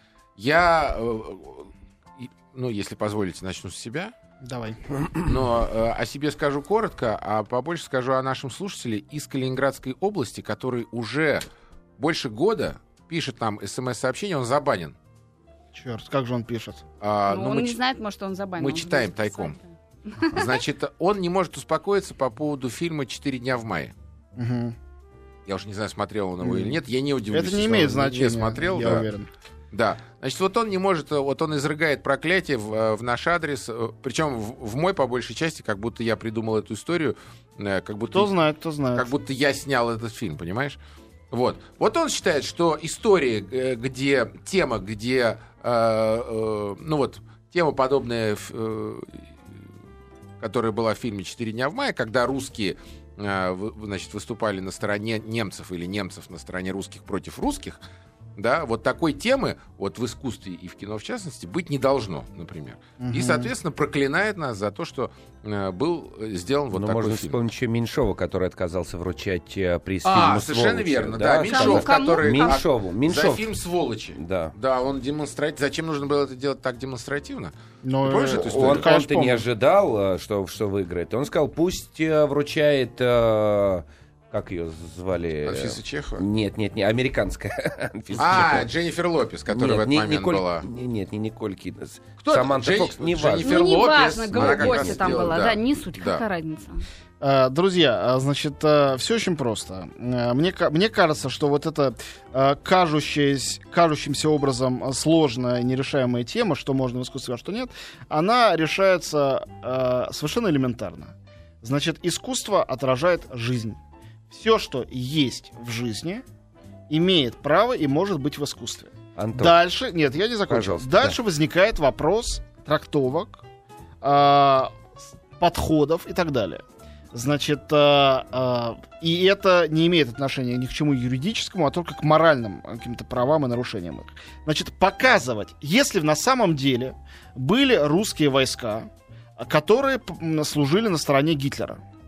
Я, э, ну, если позволите, начну с себя. Давай. Но э, о себе скажу коротко, а побольше скажу о нашем слушателе из Калининградской области, который уже больше года пишет нам смс-сообщение, он забанен. Черт, как же он пишет. А, Ну, ну, он мы не ч- знает, может, он забанил. мы Он читаем тайком. Значит, он не может успокоиться по поводу фильма «Четыре дня в мае». Мгм. Я уж не знаю, смотрел он его или нет. Я не удивлюсь. Это не имеет значения. Не смотрел, я да. уверен. Да. Значит, вот он не может, э, вот он изрыгает проклятие в, э, в наш адрес, э, причем в, в мой, по большей части, как будто я придумал эту историю, как будто, Кто знает, кто знает. как будто я снял этот фильм, понимаешь? Вот. Вот он считает, что истории, э, где тема, где э, э, ну вот, тема подобная, э, которая была в фильме «Четыре дня в мае», когда русские значит, выступали на стороне немцев или немцев на стороне русских против русских, да, вот такой темы вот в искусстве и в кино в частности быть не должно, например. И, соответственно, проклинает нас за то, что э, был сделан вот Ну, такой можно фильм. вспомнить еще Меньшова, который отказался вручать э, приз А, фильму совершенно «Сволочи», верно, да, да, Меньшов, Кому- который... Меньшову, а, Меньшов. За фильм «Сволочи». Да. Да, он демонстративно... Зачем нужно было это делать так демонстративно? Ну, Ты помнишь э, эту историю? Он, конечно, он-то не ожидал, э, что, что выиграет. Он сказал, пусть э, вручает... э, как ее звали? Анфиса Чехова? Нет, нет, не американская. Анфиса А, Чехова. Дженнифер Лопес, которая в Нет, этот не- момент Николь- была. не- Нет, не Николь Киднес. Кто? Саманта Дженни- Фокс, не важно. Дженнифер Ну, не Лопес, важно, она гостья там сделала, была. да. Да, не суть, Да. какая разница. Э, Друзья, а, значит, все очень просто. Э, Мне, мне кажется, что вот эта э, кажущаяся, кажущимся образом э, сложная, нерешаемая тема, что можно в искусстве, а что нет, она решается э, совершенно элементарно. Значит, искусство отражает жизнь. Все, что есть в жизни, имеет право и может быть в искусстве. Антон, Дальше, нет, я не закончил. Пожалуйста, Дальше возникает вопрос трактовок, с- подходов и так далее. Значит, а, а, и это не имеет отношения ни к чему юридическому, а только к моральным каким-то правам и нарушениям их. Значит, показывать, если на самом деле были русские войска, которые служили на стороне Гитлера.